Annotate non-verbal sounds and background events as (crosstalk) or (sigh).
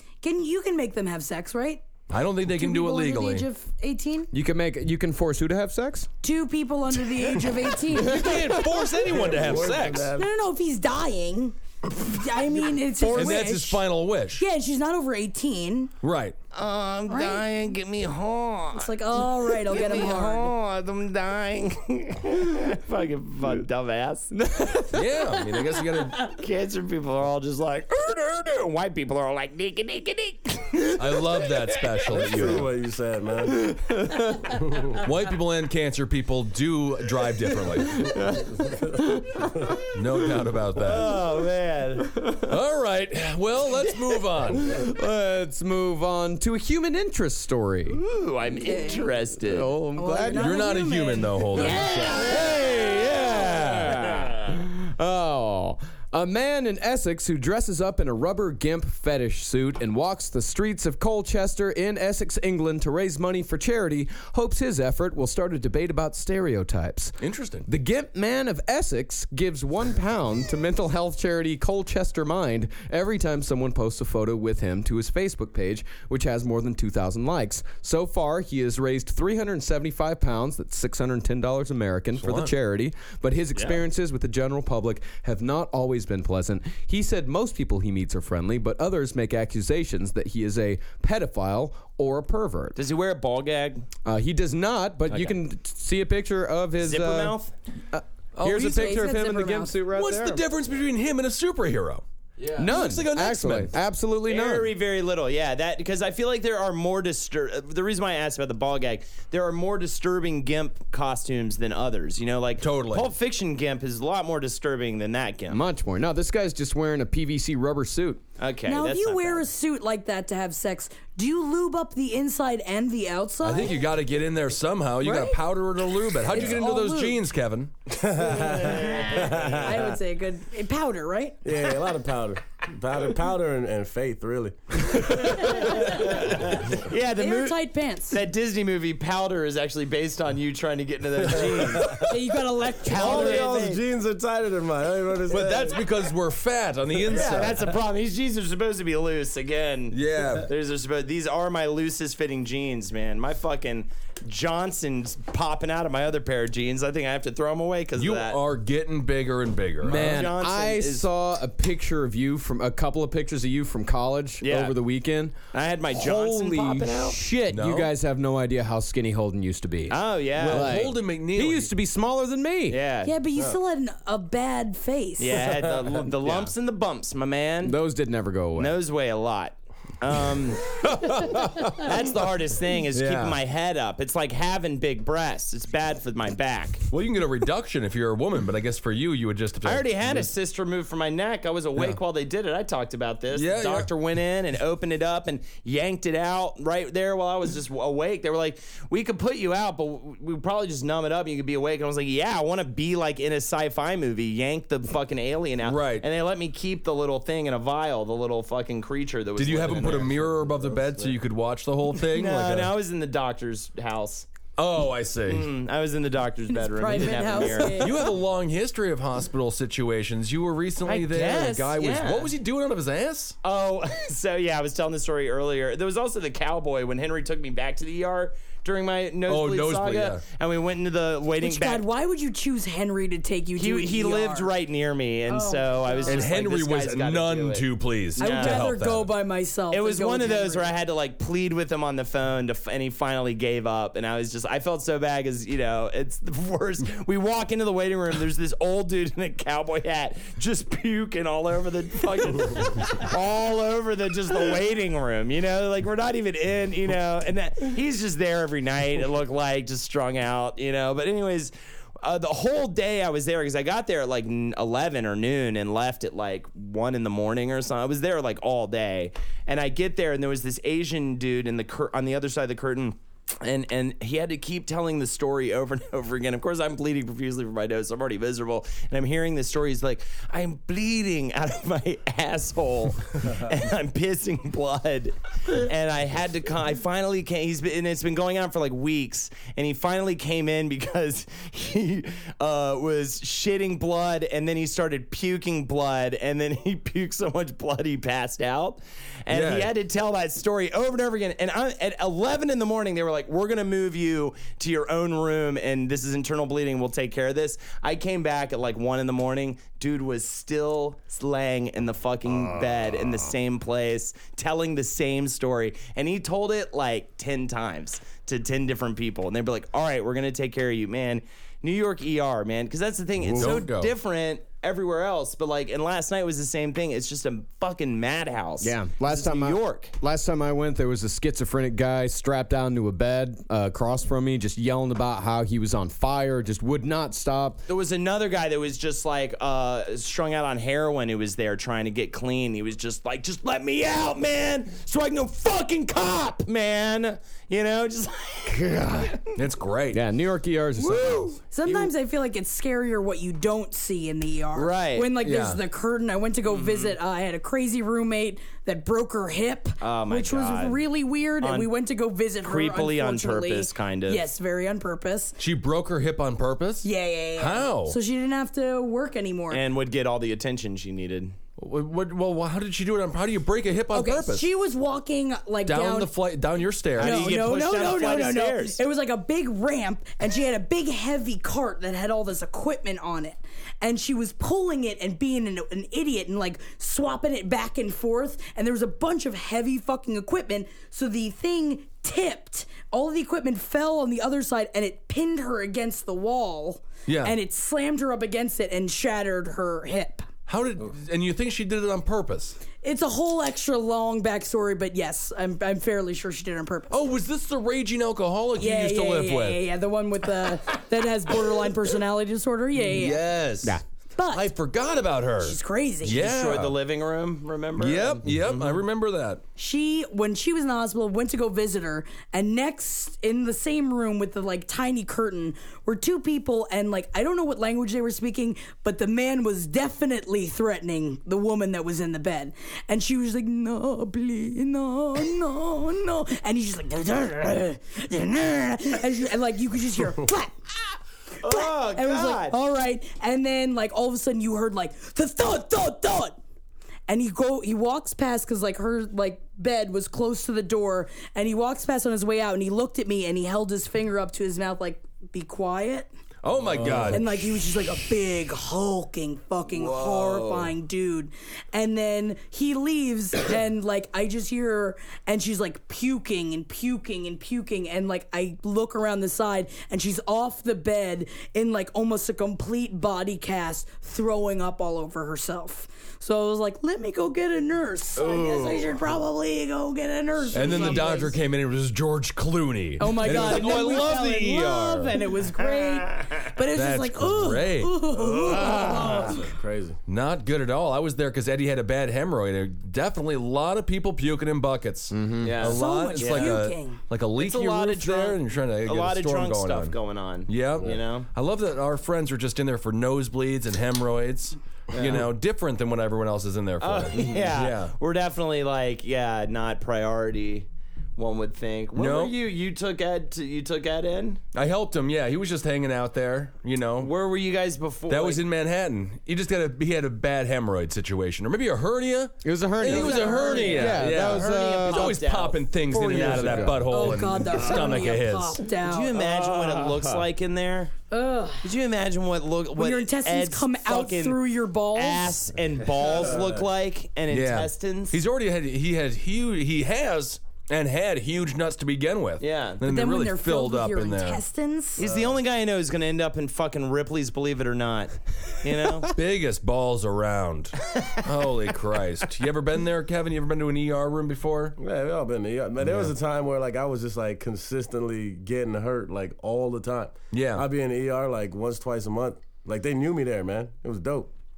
Can you can make them have sex, right? I don't think they can do it People Under the age legally. of eighteen. you can make you can force who to have sex? Two people under the age (laughs) of eighteen. no, can't force anyone to have Words sex. that- And no, no. If he's dying, I mean, it's his wish. that's his final wish. Yeah, and she's not over eighteen. Right. I'm dying. Get me hard. It's like, all right, (laughs) I'll get him hard. I'm dying. (laughs) Fucking fuck, dumbass. (laughs) Yeah. I mean, I guess you gotta. Cancer people are all just like, "Er, er, er." white people are all like, nika, nika, nika. I love that special that you True have. what you said, man. (laughs) White people and cancer people do drive (laughs) differently. no doubt about that. (laughs) Oh man. All right. Well, let's move on. Let's move on to a human interest story. Ooh, I'm interested. Oh, I'm glad. You're not a human, though, Holden. Hey, yeah. Oh. A man in Essex who dresses up in a rubber gimp fetish suit and walks the streets of Colchester in Essex, England to raise money for charity hopes his effort will start a debate about stereotypes. Interesting. The Gimp Man of Essex gives one pound to mental health charity Colchester Mind every time someone posts a photo with him to his Facebook page, which has more than 2,000 likes. So far, he has raised 375 pounds, that's $610 American, for the charity, but his experiences with the general public have not always been pleasant. He said most people he meets are friendly, but others make accusations that he is a pedophile or a pervert. Does he wear a ball gag? Uh, he does not, but you can t- see a picture of his Zipper uh, mouth? Here's a Oh, he's- picture he's of got him in the zipper gimp mouth. suit right What's there. the difference between him and a superhero? None. looks like an actually, X-Men. absolutely Very, none. very little. Yeah, that because I feel like there are more disturb. The reason why I asked about the ball gag, there are more disturbing Gimp costumes than others. You know, like Totally. Pulp Fiction Gimp is a lot more disturbing than that Gimp. Much more. No, this guy's just wearing a PVC rubber suit. Okay. Now, if that's you not wear bad. a suit like that to have sex, do you lube up the inside and the outside? I think you got to get in there somehow. You got Right? to powder it or lube it. How'd you It's get into all those lube. (laughs) jeans, Kevin? I would say good eh, powder, right? Yeah, a lot of powder, powder, powder, and, and faith, really. (laughs) yeah, the movie Airtight pants. that Disney movie Powder is actually based on you trying to get (laughs) into those jeans. So you got All Powder. electrolytes. y'all's jeans are tighter than mine. I don't understand. But that's because we're fat on the Yeah, inside. that's a problem. These jeans are supposed to be loose again. Yeah. These are supposed. These are my loosest fitting jeans, man. My fucking Johnson's popping out of my other pair of jeans. I think I have to throw them away because you of that. are getting bigger and bigger. Man, Johnson I is- saw a picture of you from a couple of pictures of you from college Yeah. over the weekend. I had my Johnson popping Holy out. shit! No? You guys have no idea how skinny Holden used to be. Oh yeah. Like, Holden McNeely. He used to be smaller than me. yeah. Yeah, but you still had an, a bad face. Yeah, I had (laughs) the, the lumps and the bumps, my man. Those did never go away. Nose weigh a lot. (laughs) Um, that's the hardest thing is Yeah. keeping my head up. It's like having big breasts. It's bad for my back. Well, you can get a reduction if you're a woman, but I guess for you, you would just. Have to I already had a cyst removed from my neck. I was awake while they did it. I talked about this. Yeah, yeah. the doctor went in and opened it up and yanked it out right there while I was just awake. They were like, "We could put you out, but we would probably just numb it up and you could be awake." And I was like, "Yeah, I want to be like in a sci-fi movie, yank the fucking alien out." Right. And they let me keep the little thing in a vial, the little fucking creature that was. Did you have living him in put a there. mirror above the bed so you could watch the whole thing? No, Like a- no, I was in the doctor's house. Oh, I see. Mm. I was in the doctor's bedroom. (laughs) He Private didn't have house. a mirror. Yeah. You have a long history of hospital situations. You were recently I there. guess, a guy was. yeah. What was he doing out of his ass? Oh, (laughs) so yeah, I was telling the story earlier. There was also the cowboy when Henry took me back to the ER during my nosebleed Oh, nosebleed, saga, yeah. and we went into the waiting Which, back. God, why would you choose Henry to take you to he he an ER? lived right near me, and so I was. And just like, Henry this was guy's gotta do none it. too pleased. I would to rather help that. go by myself. It than was go one of with those Henry. where I had to like plead with him on the phone, to, f- and he finally gave up. And I was just, I felt so bad because you know it's the (laughs) worst. We walk into the waiting room. There's this old dude in a cowboy hat just puking all over the fucking, (laughs) all over the just the waiting room. You know, like we're not even in. You know, and that, he's just there every night. It looked like just strung out. You know, but anyways. Uh, the whole day I was there because I got there at like n- 11 or noon and left at like 1 in the morning or something. I was there like all day. And I get there and there was this Asian dude in the cur- on the other side of the curtain. And and he had to keep telling the story over and (laughs) over again. Of course, I'm bleeding profusely from my nose. I'm already miserable, and I'm hearing this story. He's like, "I'm bleeding out of my (laughs) asshole, and I'm pissing blood." And I had to come. I finally came. He's been and it's been going on for like weeks, and he finally came in because (laughs) he uh, was shitting blood, and then he started puking blood, and then (laughs) he puked so much blood he passed out, and he Yeah. had to tell that story over and over again. And I, at 11 in the morning, they were like, "We're gonna move you to your own room, and this is internal bleeding. We'll take care of this." I came back at like one in the morning. Dude was still laying in the fucking bed in the same place, telling the same story, and he told it like 10 times to 10 different people, and they were like, "All right, we're gonna take care of you, man." New York ER, man, because that's the thing. It's so Don't go. different everywhere else, but like, and last night was the same thing. It's just a fucking madhouse. Yeah, It's last just time New I, York. Last time I went, there was a schizophrenic guy strapped down to a bed uh, across from me, just yelling about how he was on fire, just would not stop. There was another guy that was just like uh, strung out on heroin who was there trying to get clean. He was just like, just let me out, man, so I can go fucking cop, man. You know, just (laughs) It's great. Yeah, New York ERs. Are something else. Sometimes I feel like it's scarier what you don't see in the ER. Right. Mm-hmm. When like Yeah. there's the curtain. I went to go visit. Uh, I had a crazy roommate that broke her hip, Oh my which God. was really weird. On- and we went to go visit her. creepily on unfortunately. purpose, kind of. Yes, very on purpose. She broke her hip on purpose. Yeah, yeah, yeah. How? So she didn't have to work anymore. and would get all the attention she needed. What, what, well, how did she do it? On, how do you break a hip on okay, purpose? she was walking like down, down, the flight, down your stairs. How do No, you get no, pushed no, down no, a no, flight no, of no. stairs? It was like a big ramp, and she had a big, heavy cart that had all this equipment on it. And she was pulling it and being an, an idiot and like swapping it back and forth. And there was a bunch of heavy fucking equipment. So the thing tipped. All of the equipment fell on the other side and it pinned her against the wall. Yeah. And it slammed her up against it and shattered her hip. How did? And you think she did it on purpose? It's a whole extra long backstory, but yes, I'm, I'm fairly sure she did it on purpose. Oh, was this the raging alcoholic you used to live yeah, with? Yeah, yeah, the one with the that has borderline personality disorder. Yeah, yeah. yeah. Yes. But I forgot about her. she's crazy. yeah. Destroyed the living room, remember? Yep, yep, I remember that. Mm-hmm. She when she was in the hospital went to go visit her, and next in the same room with the like tiny curtain were two people, and like I don't know what language they were speaking, but the man was definitely threatening the woman that was in the bed, and she was like, "No, please, no, no, no," and he's just like, and, she- and like you could just (laughs) hear clap. Oh, And it was like, God. all right. And then like all of a sudden you heard like the thud, thud, thud. And he go he walks past because like her like bed was close to the door, and he walks past on his way out, and he looked at me and he held his finger up to his mouth like, be quiet. Oh my god. And like he was just like a big hulking fucking horrifying dude. And then (coughs) he leaves and like I just hear her and she's like puking and puking and puking and like I look around the side and she's off the bed in like almost a complete body cast throwing up all over herself. So I was like, let me go get a nurse. I guess I should probably go get a nurse. And then the someplace. doctor came in and it was George Clooney. Oh my And it was god! like, And then oh, I we love fell the in ER. love, and it was great. But it was That's just like, ooh, great. ooh, Crazy. Not good at all. I was there because Eddie had a bad hemorrhoid. There definitely a lot of people puking in buckets. A yeah. lot. much it's like a puking. like a leaky It's a lot roof of drunk, there, and you're trying to get a lot of storm drunk going stuff on. going on. Yep. you know. I love that our friends are just in there for nosebleeds and hemorrhoids. You know, different than what everyone else is in there for. Uh, (laughs) yeah. Yeah. We're definitely like, yeah, not priority. One would think. What No. were you? You took Ed. To, you took Ed in. I helped him. Yeah, he was just hanging out there. You know, Where were you guys before? that was in Manhattan. He just got a he had a bad hemorrhoid situation, or maybe a hernia. It was a hernia. I think it was a hernia. Yeah, that was, Hernia uh, He's always popped out. popping things in Four and out years of that ago. butthole Oh and god, the stomach of hernia his. popped out. Could you imagine what it looks like in there? Could you imagine what look what your intestines Ed's come out fucking through your balls? ass and balls (laughs) look like, and Yeah. intestines? He's already had he has huge he has and had huge nuts to begin with. Yeah. Then, Then they're when really they're filled, filled, with up your in there. intestines, He's the uh, only guy I know who's going to end up in fucking Ripley's Believe It or (laughs) Not. You know? Biggest balls (laughs) around. Holy Christ. You ever been there, Kevin? You ever been to an ER room before? Man, we all been there. Yeah, Man, there was a time where like I was just like consistently getting hurt like all the time. Yeah. I'd be in the ER like once, twice a month. Like they knew me there, man. It was dope.